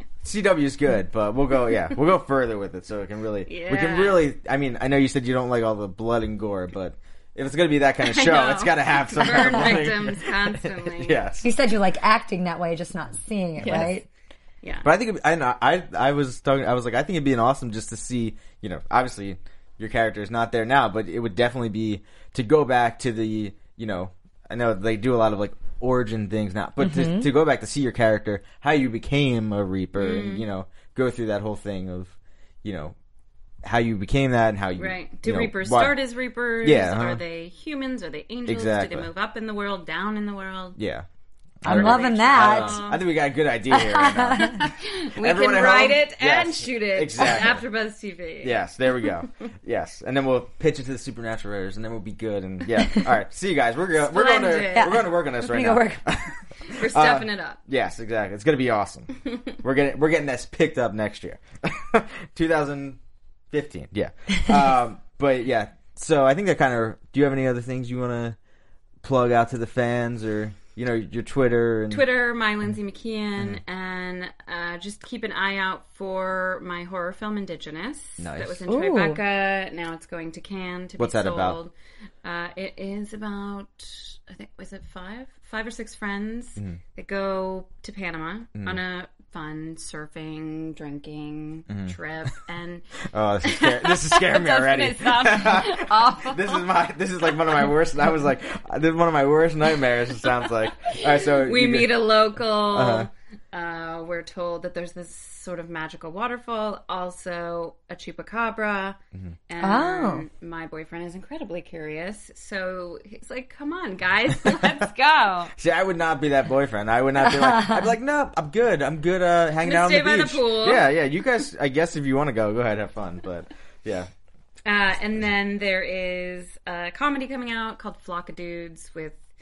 CW is good, but we'll go. Yeah, we'll go further with it so it can really. We can Yeah. really. I mean, I know you said you don't like all the blood and gore, but if it's gonna be that kind of I show, know. it's got to have some kind Burn of blood and- victims constantly. Yes. You said you like acting that way, just not seeing it, right? Yeah. But I think it'd be- and I, I I was talking. I was like, I think it'd be an awesome just to see. You know, obviously your character is not there now, but it would definitely be to go back to the. You know, I know they do a lot of like origin things now, but to, to go back to see your character, how you became a Reaper, and you know, go through that whole thing of, you know, how you became that and how you Right. Do you know, Reapers why- start as Reapers? Yeah, uh-huh. Are they humans? Are they angels? Do Exactly. they move up in the world, down in the world? Yeah. I'm loving I, that. don't know. I think we got a good idea here. Right now. We Everyone can at write home? it and Yes. shoot it Exactly. after Buzz TV. Yes, there we go. yes, and then we'll pitch it to the supernatural writers, and then we'll be good. And yeah, all right. See you guys. We're go- we're going to Splendid. we're going to work on this right gonna now. work. Uh, We're stepping it up. Yes, exactly. It's going to be awesome. we're getting we're getting this picked up next year, 2015. Yeah, um, but yeah. So I think that kind of. Do you have any other things you want to plug out to the fans, or you know, your Twitter and Uh-huh. Twitter, my Lindsay McKeon, and uh, just keep an eye out for my horror film Indigenous that Nice. was in Ooh. Tribeca. Now it's going to Cannes to What's be that about? sold. Uh, it is about I think was it five, five or six friends Mm-hmm. that go to Panama on a fun surfing, drinking Mm-hmm. trip, and Oh, this is, scar- this is scaring me already. It's sound awful. This is my. This is like one of my worst. I was like, this is one of my worst nightmares. It sounds like. All right, so we you Uh-huh. meet go- a local. uh we're told that there's this sort of magical waterfall, also a chupacabra. Mm-hmm. And my boyfriend is incredibly curious, so he's like, "Come on, guys, let's go." See, I would not be that boyfriend. I would not be like. I'd be like, no, I'm good. I'm good. Uh, hanging Gonna out stay on the by the beach. pool. Yeah, yeah. You guys, I guess if you want to go, go ahead, have fun. But yeah, Uh, and then there is a comedy coming out called Flock of Dudes with